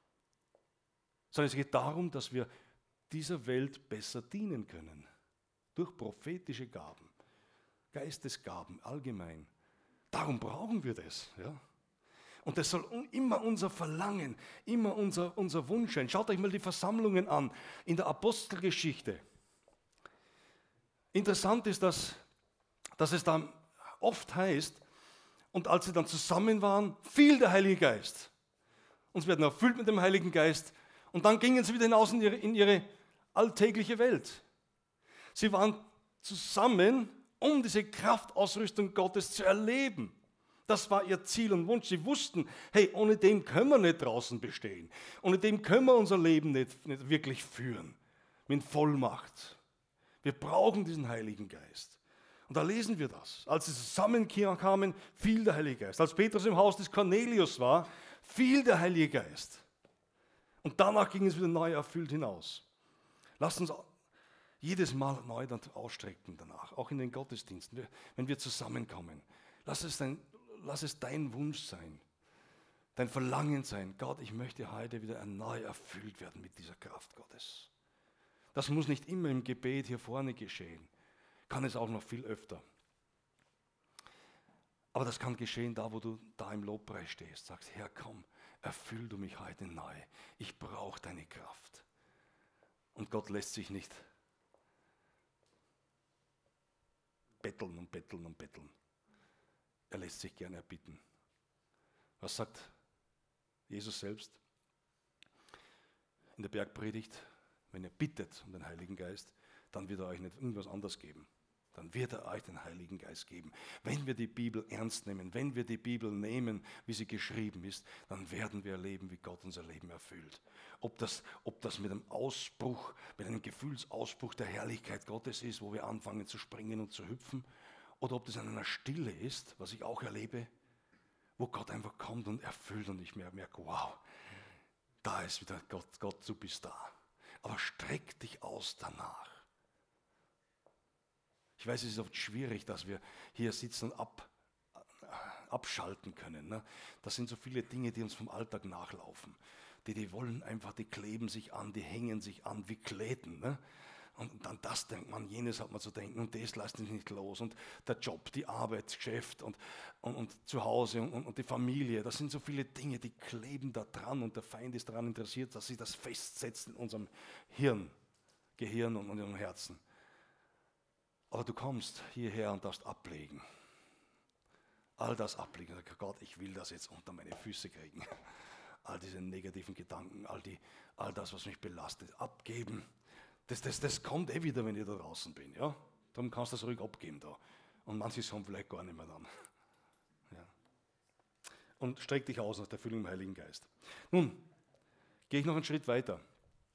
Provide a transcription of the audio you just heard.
sondern es geht darum, dass wir dieser Welt besser dienen können. Durch prophetische Gaben, Geistesgaben allgemein. Darum brauchen wir das. Ja? Und das soll immer unser Verlangen, immer unser, unser Wunsch sein. Schaut euch mal die Versammlungen an in der Apostelgeschichte. Interessant ist, dass, dass es dann oft heißt, und als sie dann zusammen waren, fiel der Heilige Geist. Und sie werden erfüllt mit dem Heiligen Geist. Und dann gingen sie wieder hinaus in ihre, in ihre alltägliche Welt. Sie waren zusammen, um diese Kraftausrüstung Gottes zu erleben. Das war ihr Ziel und Wunsch. Sie wussten, hey, ohne dem können wir nicht draußen bestehen. Ohne dem können wir unser Leben nicht, nicht wirklich führen. Mit Vollmacht. Wir brauchen diesen Heiligen Geist. Und da lesen wir das. Als sie zusammenkamen, fiel der Heilige Geist. Als Petrus im Haus des Cornelius war, fiel der Heilige Geist. Und danach ging es wieder neu erfüllt hinaus. Lass uns jedes Mal neu ausstrecken danach, auch in den Gottesdiensten, wenn wir zusammenkommen. Lass es, dein, lass es dein Wunsch sein, dein Verlangen sein. Gott, ich möchte heute wieder neu erfüllt werden mit dieser Kraft Gottes. Das muss nicht immer im Gebet hier vorne geschehen, kann es auch noch viel öfter. Aber das kann geschehen da, wo du da im Lobpreis stehst. Sagst, Herr, komm, erfüll du mich heute neu. Ich brauche deine Kraft. Und Gott lässt sich nicht betteln und betteln und betteln. Er lässt sich gerne erbitten. Was sagt Jesus selbst in der Bergpredigt? Wenn ihr bittet um den Heiligen Geist, dann wird er euch nicht irgendwas anderes geben dann wird er euch den Heiligen Geist geben. Wenn wir die Bibel ernst nehmen, wenn wir die Bibel nehmen, wie sie geschrieben ist, dann werden wir erleben, wie Gott unser Leben erfüllt. Ob das, ob das mit einem Ausbruch, mit einem Gefühlsausbruch der Herrlichkeit Gottes ist, wo wir anfangen zu springen und zu hüpfen, oder ob das in einer Stille ist, was ich auch erlebe, wo Gott einfach kommt und erfüllt und ich merke, wow, da ist wieder Gott, Gott, du bist da. Aber streck dich aus danach. Ich weiß, es ist oft schwierig, dass wir hier sitzen und ab, abschalten können. Ne? Das sind so viele Dinge, die uns vom Alltag nachlaufen. Die, die wollen einfach, die kleben sich an, die hängen sich an wie Kläden. Ne? Und dann das denkt man, jenes hat man zu denken und das lässt sich nicht los. Und der Job, die Arbeit, das Geschäft und, und, und zu Hause und, und, die Familie, das sind so viele Dinge, die kleben da dran und der Feind ist daran interessiert, dass sich das festsetzt in unserem Hirn, Gehirn und in unserem Herzen. Aber du kommst hierher und darfst ablegen. All das ablegen. Sag, Gott, ich will das jetzt unter meine Füße kriegen. All diese negativen Gedanken, all, die, all das, was mich belastet, abgeben. Das, das, das kommt eh wieder, wenn ich da draußen bin. Ja? Darum kannst du das ruhig abgeben da. Und manche haben vielleicht gar nicht mehr dann. Ja. Und streck dich aus nach der Füllung im Heiligen Geist. Nun, gehe ich noch einen Schritt weiter.